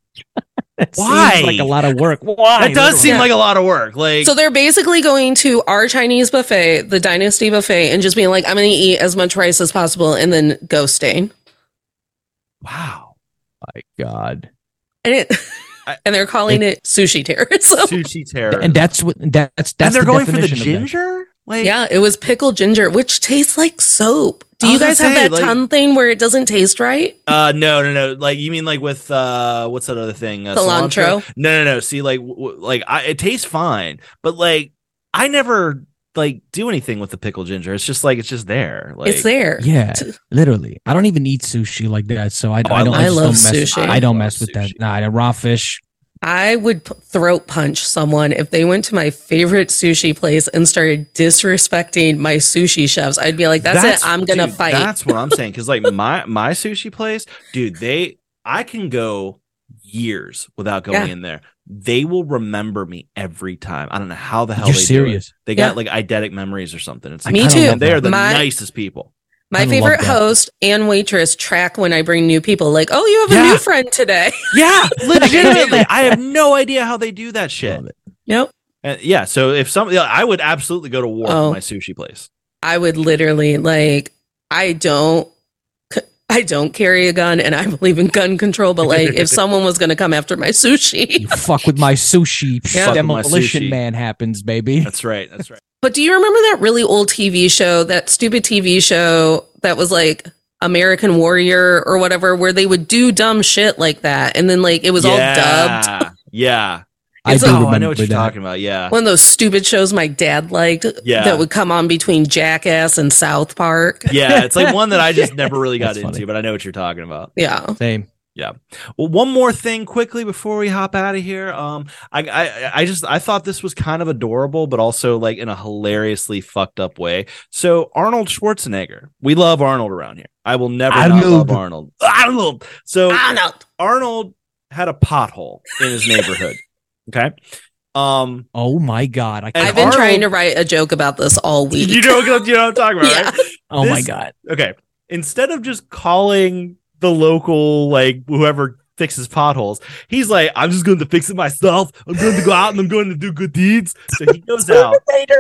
that seems Why? like a lot of work. Why? that does seem Yeah. like a lot of work. Like So they're basically going to our Chinese buffet, the Dynasty buffet, and just being like, I'm going to eat as much rice as possible and then ghosting. wow. Oh My God. And it. I- And they're calling it sushi terrorism. Sushi terror. And that's what that's that's and they're the going for the definition of that. ginger? Like Yeah, it was pickled ginger, which tastes like soap. Do I you was gonna guys have say, that like- tongue thing where it doesn't taste right? uh no, no, no. Like you mean like with uh what's that other thing? Uh, Cilantro. No, no, no. See like w- w- like I, it tastes fine, but like I never like do anything with the pickled ginger. It's just like it's just there. Like it's there. Yeah, T- literally. I don't even eat sushi like that, so I, Oh, I I don't. love- I, I just love don't mess, sushi. I don't I love mess with that. sushi. Nah, the raw fish. I would p- throat punch someone if they went to my favorite sushi place and started disrespecting my sushi chefs. I'd be like, that's, it. I'm going to dude, fight. That's what I'm saying. Cause like my my sushi place, dude, they I can go years without going Yeah. in there. They will remember me every time. I don't know how the hell You're they do it. serious. They Yeah. got like eidetic memories or something. It's I like, oh, Me kinda too. love they are that. the My- nicest people. my kinda love favorite that. host and waitress track when I bring new people. Like, oh, you have a Yeah. new friend today. Yeah, legitimately. I have no idea how they do that shit. Love it. Nope. And yeah, so if some, yeah, I would absolutely go to war Oh. for my sushi place. I would literally like I don't I don't carry a gun and I believe in gun control, but like if someone was gonna come after my sushi. You fuck with my sushi. Yeah. psh, Fuck with my Demolition sushi. man happens, baby. That's right. That's right. But do you remember that really old TV show, that stupid TV show that was like American Warrior or whatever, where they would do dumb shit like that and then like it was all dubbed. dubbed. Yeah. I It's do a- Oh, remember I know what you're that. talking about. Yeah. One of those stupid shows my dad liked Yeah. that would come on between Jackass and South Park. yeah, it's like one that I just never really got That's into, funny. but I know what you're talking about. Yeah. Same. Well, one more thing quickly before we hop out of here. Um, I, I, I just I thought this was kind of adorable, but also like in a hilariously fucked up way. So Arnold Schwarzenegger, we love Arnold around here. I will never not love Arnold. Arnold. Arnold. So I don't know. Arnold had a pothole in his neighborhood. okay. Um, Oh my god. I And I've been Arnold- trying to write a joke about this all week. you know, you know what I'm talking about, right? Yeah. oh my this- god. okay instead of just calling the local like whoever fixes potholes he's like i'm just going to fix it myself i'm going to go out and i'm going to do good deeds so he goes out